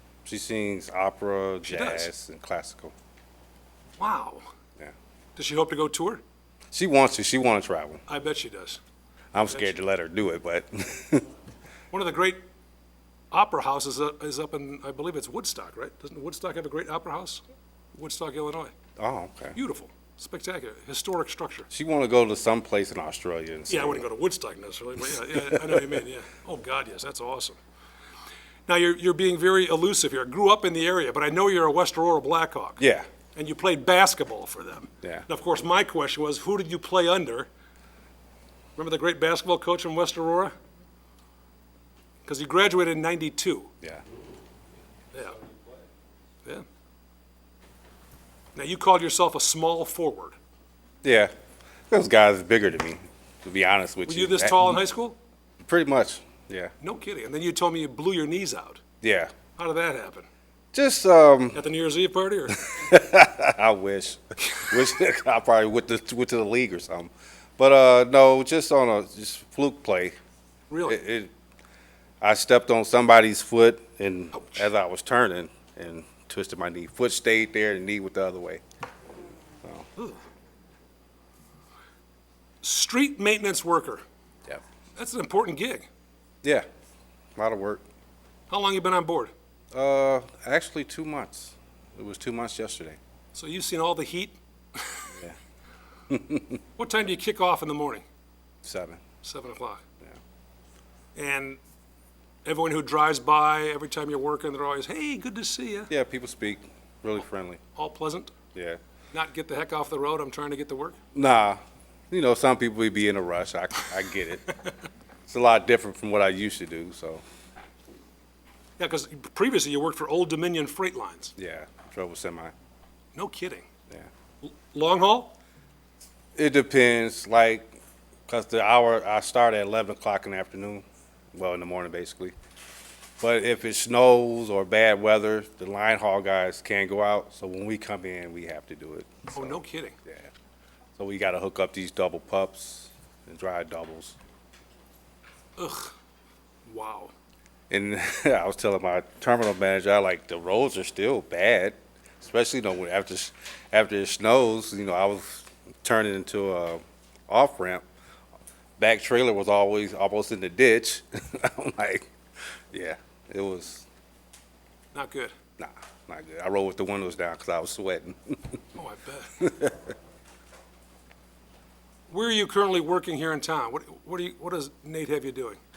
She sings opera, does. jazz, and classical. Wow. Yeah. Does she hope to go tour? She wants to. She want to travel. I bet she does. I'm scared to let her do it, but One of the great opera houses uh, is up in, I believe it's Woodstock, right? Doesn't Woodstock have a great opera house? Woodstock, Illinois. oh, okay. Beautiful, spectacular, historic structure. She want to go to some place in Australia. And Yeah, I wouldn't go to Woodstock necessarily, but yeah, yeah, I know what you mean, yeah. Oh, God, yes, that's awesome. Now, you're, you're being very elusive here. I grew up in the area, but I know you're a West Aurora Blackhawk. Yeah. And you played basketball for them. Yeah. And of course, my question was, who did you play under? Remember the great basketball coach from West Aurora? Because he graduated in 92. Yeah. Yeah. Yeah. Now, you called yourself a small forward. Yeah. Those guys are bigger than me, to be honest with Were you. you this That- tall in high school? Pretty much. Yeah. No kidding. And then you told me you blew your knees out. Yeah. How did that happen? Just um, At the New Year's Eve party, or I wish, wish I probably went to went to the league or something, but uh, no, just on a just fluke play. really? it, it, I stepped on somebody's foot and as I was turning and twisted my knee. Foot stayed there and knee went the other way. Street maintenance worker. Yeah. That's an important gig. Yeah. A lot of work. How long you been on board? Uh, actually two months. It was two months yesterday. So you've seen all the heat. Yeah. What time do you kick off in the morning? Seven. Seven o'clock. Yeah. And everyone who drives by every time you're working, they're always, "Hey, good to see you." Yeah, people speak. Really friendly. All pleasant. Yeah. Not get the heck off the road. I'm trying to get to work. Nah. You know, some people would be in a rush. I, I get it. it's a lot different from what I used to do, so Yeah, because previously you worked for Old Dominion Freight Lines. yeah. Trouble semi. No kidding. Yeah. Long haul? It depends, like, cause the hour I start at eleven o'clock in the afternoon, well, in the morning basically. But if it snows or bad weather, the line haul guys can't go out, so when we come in, we have to do it. Oh, no kidding. Yeah. So we gotta hook up these double pups and dry doubles. Wow. And I was telling my terminal manager, I like the roads are still bad, especially you know when after s- after it snows. You know, I was turning into a off ramp. Back trailer was always almost in the ditch. I'm like, yeah, it was Not good. nah, not good. I rode with the windows down because I was sweating. Oh, I bet. Where are you currently working here in town? What, what do you, what does Nate have you doing?